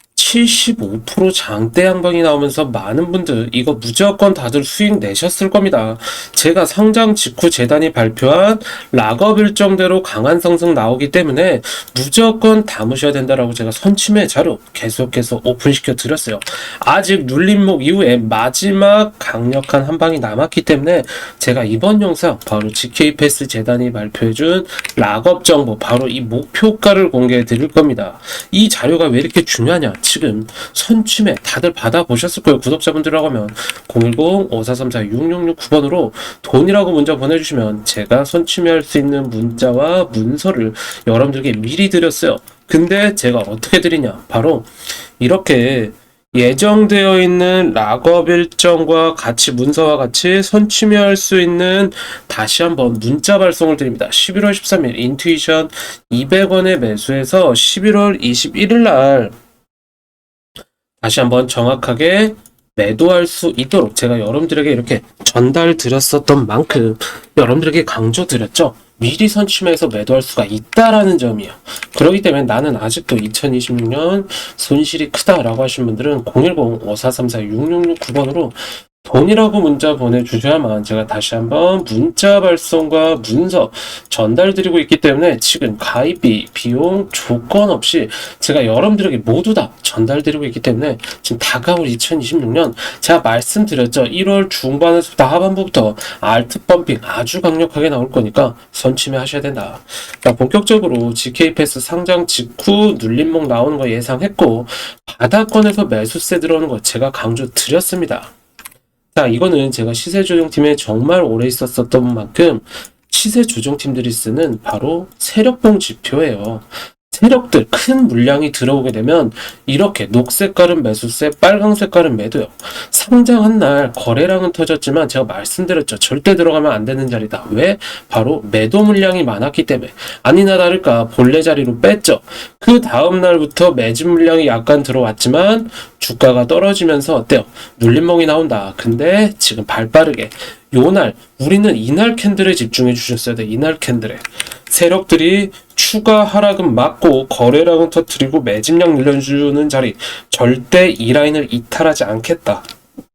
75% 장대 양방이 나오면서 많은 분들 이거 무조건 다들 수익 내셨을 겁니다. 제가 상장 직후 재단이 발표한 락업 일정대로 강한 상승 나오기 때문에 무조건 담으셔야 된다라고 제가 선침의 자료 계속해서 오픈시켜 드렸어요. 아직 눌림목 이후에 마지막 강력한 한 방이 남았기 때문에 제가 이번 영상 바로 GK 패스 재단이 발표해준 락업 정보 바로 이 목표가를 공개해 드릴 겁니다. 이 자료가 왜 이렇게 중요하냐? 지금 선취매 다들 받아보셨을 거예요. 구독자분들이라고 하면 010-5434-6669번으로 돈이라고 문자 보내주시면 제가 선취매할 수 있는 문자와 문서를 여러분들께 미리 드렸어요. 근데 제가 어떻게 드리냐? 바로 이렇게 예정되어 있는 락업 일정과 같이 문서와 같이 선취매할 수 있는 다시 한번 문자 발송을 드립니다. 11월 13일 인투이션 200원에 매수해서 11월 21일 날 다시 한번 정확하게 매도할 수 있도록 제가 여러분들에게 이렇게 전달 드렸었던 만큼 여러분들에게 강조 드렸죠. 미리 선취매해서 매도할 수가 있다라는 점이에요. 그렇기 때문에 나는 아직도 2026년 손실이 크다라고 하신 분들은 010-5434-6669번으로 돈이라고 문자 보내주셔야만 제가 다시 한번 문자 발송과 문서 전달드리고 있기 때문에 지금 가입비, 비용, 조건 없이 제가 여러분들에게 모두 다 전달드리고 있기 때문에 지금 다가올 2026년 제가 말씀드렸죠. 1월 중반에서부터 하반부부터 알트 펌핑 아주 강력하게 나올 거니까 선침해 하셔야 된다. 자, 본격적으로 GK 패스 상장 직후 눌림목 나오는 거 예상했고 바닥권에서 매수세 들어오는 거 제가 강조 드렸습니다. 자, 이거는 제가 시세 조정팀에 정말 오래 있었었던 만큼 시세 조정팀들이 쓰는 바로 세력봉 지표예요. 세력들 큰 물량이 들어오게 되면 이렇게 녹색깔은 매수세, 빨강색깔은 매도요. 상장한 날 거래량은 터졌지만 제가 말씀드렸죠. 절대 들어가면 안 되는 자리다. 왜? 바로 매도 물량이 많았기 때문에. 아니나 다를까 본래 자리로 뺐죠. 그 다음 날부터 매집 물량이 약간 들어왔지만 주가가 떨어지면서 어때요? 눌림목이 나온다. 근데 지금 발 빠르게 요날 우리는 이날 캔들에 집중해 주셨어야 돼. 이날 캔들에 세력들이 추가 하락은 막고 거래량은 터트리고 매집량 늘려주는 자리 절대 이 라인을 이탈하지 않겠다.